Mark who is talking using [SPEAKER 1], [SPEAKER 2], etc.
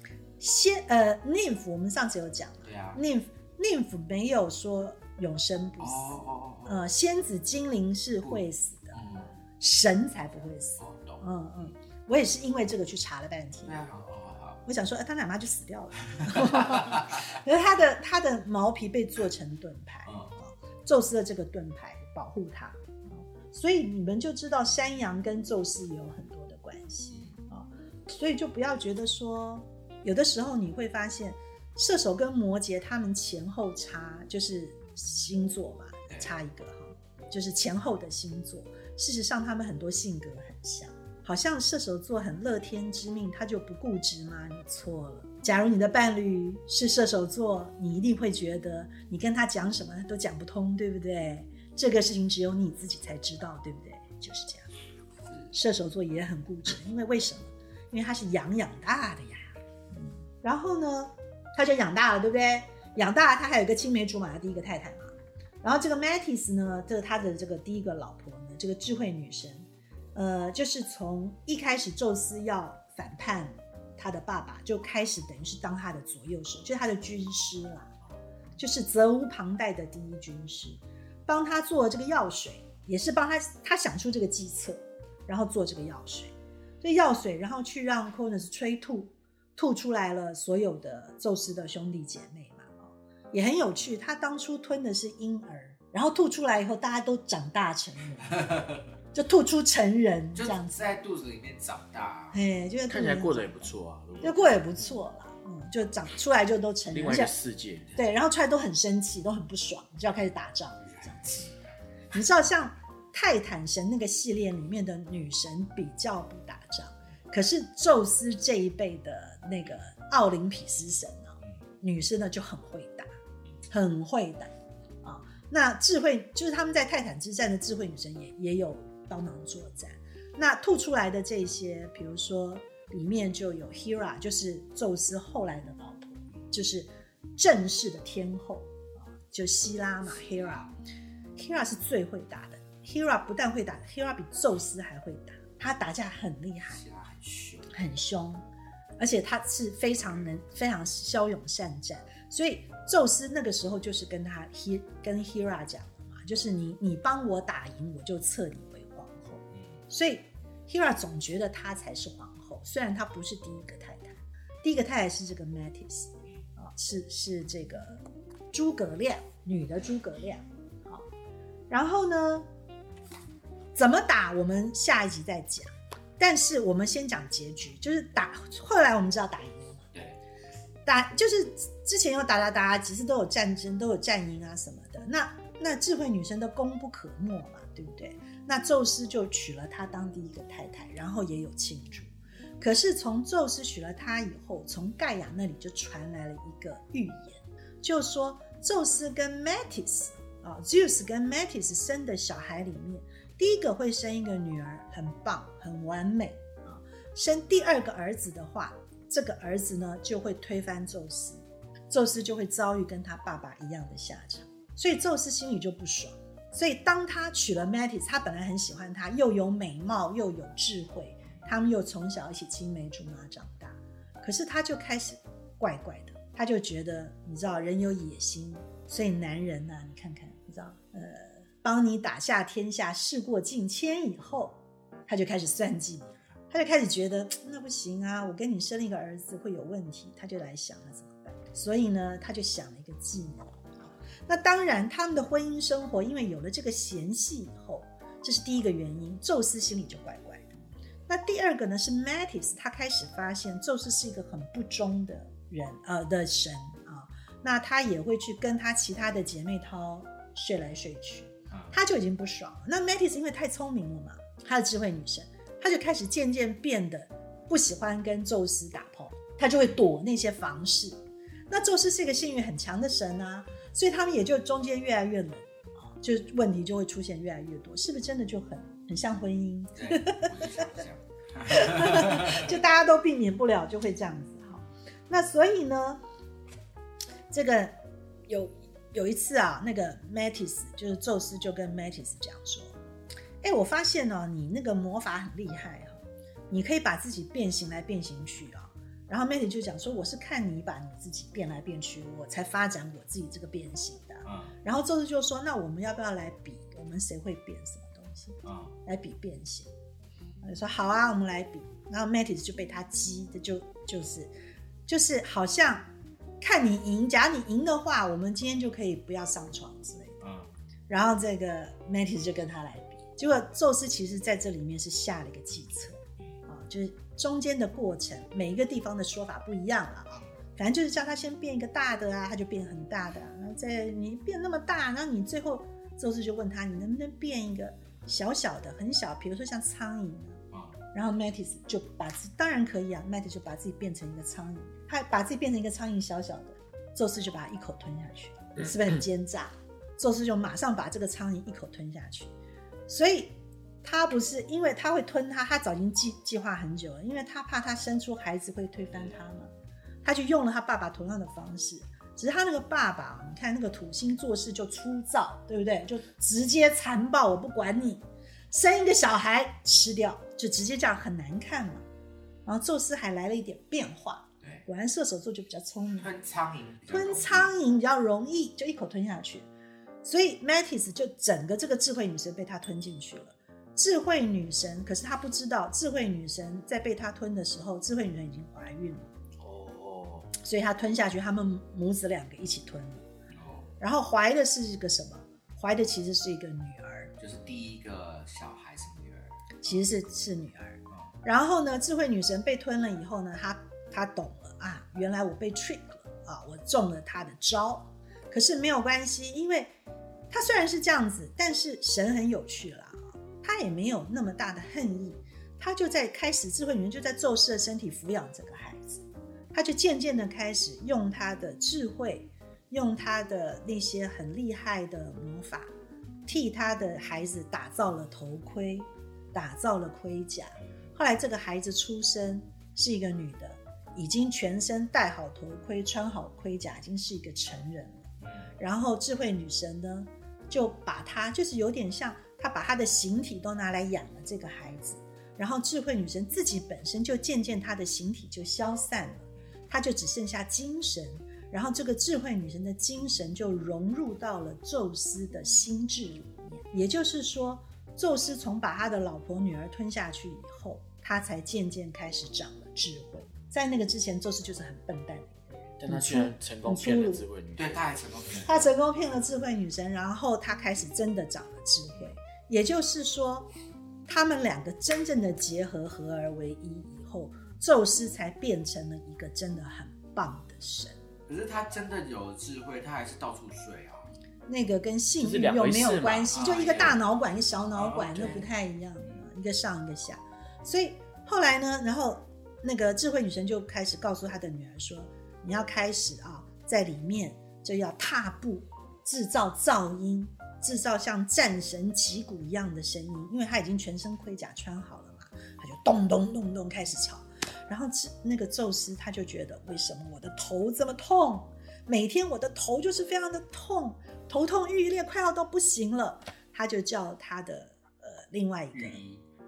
[SPEAKER 1] 仙呃 nymph 我们上次有讲
[SPEAKER 2] 对啊
[SPEAKER 1] ，nymph nymph 没有说永生不
[SPEAKER 2] 哦
[SPEAKER 1] 死，
[SPEAKER 2] 哦哦哦，
[SPEAKER 1] 呃仙子精灵是会死的，
[SPEAKER 2] 嗯，
[SPEAKER 1] 神才不会死。
[SPEAKER 2] 哦懂，
[SPEAKER 1] 嗯嗯，我也是因为这个去查了半天
[SPEAKER 2] 对。啊，好好好好，
[SPEAKER 1] 我想说，哎，他奶妈就死掉了，可是他的他的毛皮被做成盾牌，宙斯的这个盾牌保护他，哦所以你们就知道山羊跟宙斯也有很多的关系。啊、哦所以就不要觉得说，有的时候你会发现射手跟摩羯他们前后差就是星座嘛，差一个哈，就是前后的星座，事实上他们很多性格很像。好像射手座很乐天知命，他就不固执吗？你错了。假如你的伴侣是射手座，你一定会觉得你跟他讲什么都讲不通，对不对？这个事情只有你自己才知道，对不对？就是这样。射手座也很固执，因为为什么？因为他是羊养大的呀。嗯，然后呢，他就养大了，对不对？养大了，他还有一个青梅竹马的第一个太太嘛。然后这个 Metis 呢，这是他的这个第一个老婆呢，这个智慧女神，呃，就是从一开始宙斯要反叛他的爸爸，就开始等于是当他的左右手，就是他的军师啦，就是责无旁贷的第一军师，帮他做这个药水，也是帮他他想出这个计策，然后做这个药水。这药水，然后去让 Cronus 催吐，吐出来了所有的宙斯的兄弟姐妹嘛，也很有趣。他当初吞的是婴儿，然后吐出来以后，大家都长大成人，就吐出成人
[SPEAKER 2] 就
[SPEAKER 1] 这样子。
[SPEAKER 2] 在肚子里面长大，
[SPEAKER 1] 哎，就是
[SPEAKER 3] 看起来过得也不错啊。
[SPEAKER 1] 就过得也不错啦。嗯，就长出来就都成人，
[SPEAKER 3] 另外一个世界，
[SPEAKER 1] 对，然后出来都很生气，都很不爽，就要开始打仗这样子。你知道，像泰坦神那个系列里面的女神比较不打仗，可是宙斯这一辈的那个奥林匹斯神呢、女生呢就很会打，很会打啊。那智慧就是他们在泰坦之战的智慧女神也也有帮忙作战。那吐出来的这些，比如说里面就有 Hera，就是宙斯后来的老婆，就是正式的天后啊，就希拉嘛，Hera。Hera 是最会打的，Hera 不但会打，Hera 比宙斯还会打，他打架很厉害。
[SPEAKER 2] 很凶，
[SPEAKER 1] 很凶，而且他是非常能、非常骁勇善战。所以宙斯那个时候就是跟他 He 跟 Hera 讲的嘛，就是你你帮我打赢，我就册你为皇后。
[SPEAKER 2] 嗯，
[SPEAKER 1] 所以 Hera 总觉得她才是皇后，虽然她不是第一个太太，第一个太太是这个 Metis 啊，是是这个诸葛亮女的诸葛亮。好，然后呢，怎么打我们下一集再讲。但是我们先讲结局，就是打。后来我们知道打赢了嘛，
[SPEAKER 2] 对，
[SPEAKER 1] 打就是之前有打打打，几次都有战争，都有战赢啊什么的。那那智慧女生都功不可没嘛，对不对？那宙斯就娶了她当第一个太太，然后也有庆祝。可是从宙斯娶了她以后，从盖亚那里就传来了一个预言，就说宙斯跟 Metis 啊，Zeus 跟 Metis 生的小孩里面，第一个会生一个女儿，很棒，很完美啊。生第二个儿子的话，这个儿子呢就会推翻宙斯，宙斯就会遭遇跟他爸爸一样的下场，所以宙斯心里就不爽。所以当他娶了 Metis，他本来很喜欢她，又有美貌又有智慧，他们又从小一起青梅竹马长大，可是他就开始怪怪的，他就觉得你知道人有野心，所以男人呐、你看看，你知道呃。帮你打下天下，事过境迁以后，他就开始算计你，他就开始觉得那不行啊，我跟你生了一个儿子会有问题，他就来想了怎么办。所以呢，他就想了一个计谋。那当然，他们的婚姻生活因为有了这个嫌隙以后，这是第一个原因，宙斯心里就怪怪的。那第二个呢是 Metis，他开始发现宙斯是一个很不忠的人，呃的神啊，那他也会去跟他其他的姐妹淘睡来睡去。他就已经不爽了。那 Metis 因为太聪明了嘛，她的智慧女神，她就开始渐渐变得不喜欢跟宙斯打炮，她就会躲那些房事。那宙斯是一个性欲很强的神啊，所以他们也就中间越来越冷啊，就问题就会出现越来越多，是不是真的就很很像婚姻？
[SPEAKER 2] 就
[SPEAKER 1] 大家都避免不了，就会这样子哈。那所以呢，这个有。有一次啊，那个 Metis 就是宙斯就跟 Metis 讲说：“哎，我发现哦，你那个魔法很厉害哈、你可以把自己变形来变形去啊。”然后 Metis 就讲说：“我是看你把你自己变来变去，我才发展我自己这个变形的。
[SPEAKER 2] 嗯
[SPEAKER 1] 然后宙斯就说：“那我们要不要来比，我们谁会变什么东西？
[SPEAKER 2] 嗯
[SPEAKER 1] 来比变形？”我就说：“好啊，我们来比。”然后 Metis 就被他激的就就是就是好像。看你赢，假如你赢的话，我们今天就可以不要上床之类的。
[SPEAKER 2] 嗯
[SPEAKER 1] 然后这个 Metis 就跟他来比，结果宙斯其实在这里面是下了一个计策啊，就是中间的过程，每一个地方的说法不一样了啊。反正就是叫他先变一个大的啊，他就变很大的、啊，然后再你变那么大，然后你最后宙斯就问他，你能不能变一个小小的、很小，比如说像苍蝇呢？
[SPEAKER 2] 嗯
[SPEAKER 1] 然后 Mattis 就把自当然可以啊，Metis 就把自己变成一个苍蝇，他把自己变成一个苍蝇小小的，宙斯就把它一口吞下去，是不是很奸诈？宙斯就马上把这个苍蝇一口吞下去，所以他不是因为他会吞他，他早已经计计划很久了，因为他怕他生出孩子会推翻他嘛，他就用了他爸爸同样的方式，只是他那个爸爸，你看那个土星做事就粗糙，对不对？就直接残暴，我不管你。生一个小孩吃掉，就直接这样很难看嘛。然后宙斯还来了一点变化，
[SPEAKER 2] 对，
[SPEAKER 1] 果然射手座就比较聪明，
[SPEAKER 2] 吞苍蝇
[SPEAKER 1] 吞苍蝇比较容易，就一口吞下去。所以 Metis 就整个这个智慧女神被他吞进去了。智慧女神，可是她不知道，智慧女神在被她吞的时候，智慧女神已经怀孕了，
[SPEAKER 3] 哦，
[SPEAKER 1] 所以她吞下去，他们母子两个一起吞了。
[SPEAKER 2] 哦，
[SPEAKER 1] 然后怀的是一个什么？怀的其实是一个女儿，
[SPEAKER 2] 就是第一个小孩是女儿，
[SPEAKER 1] 其实是是女儿。
[SPEAKER 2] 哦
[SPEAKER 1] 然后呢，智慧女神被吞了以后呢，她她懂了啊，原来我被 trick 了啊，我中了她的招。可是没有关系，因为她虽然是这样子，但是神很有趣啦，他也没有那么大的恨意，他就在开始智慧女人就在宙斯的身体抚养这个孩子，他就渐渐的开始用他的智慧，用他的那些很厉害的魔法，替他的孩子打造了头盔，打造了盔甲。后来这个孩子出生是一个女的，已经全身戴好头盔，穿好盔甲，已经是一个成人了。然后智慧女神呢，就把她就是有点像把她的形体都拿来养了这个孩子，然后智慧女神自己本身就渐渐她的形体就消散了，她就只剩下精神，然后这个智慧女神的精神就融入到了宙斯的心智里面，也就是说，宙斯从把他的老婆女儿吞下去以后，他才渐渐开始长了智慧，在那个之前，宙斯就是很笨蛋。
[SPEAKER 3] 但他居然成功骗了智慧女神，
[SPEAKER 2] 对，他还成功骗了。
[SPEAKER 1] 他成功骗了智慧女神，然后他开始真的长了智慧。也就是说，他们两个真正的结合合而为一以后，宙斯才变成了一个真的很棒的神。
[SPEAKER 2] 可是他真的有智慧，他还是到处睡啊。
[SPEAKER 1] 那个跟性欲又没有关系，就一个大脑管，一个小脑管，那不太一样，一个上一个下。所以后来呢，然后那个智慧女神就开始告诉她的女儿说。你要开始啊，在里面就要踏步，制造噪音，制造像战神击鼓一样的声音，因为他已经全身盔甲穿好了嘛，他就咚咚咚咚开始吵。然后那个宙斯他就觉得，为什么我的头这么痛？每天我的头就是非常的痛，头痛欲裂，快要到不行了。他就叫他的呃另外一个，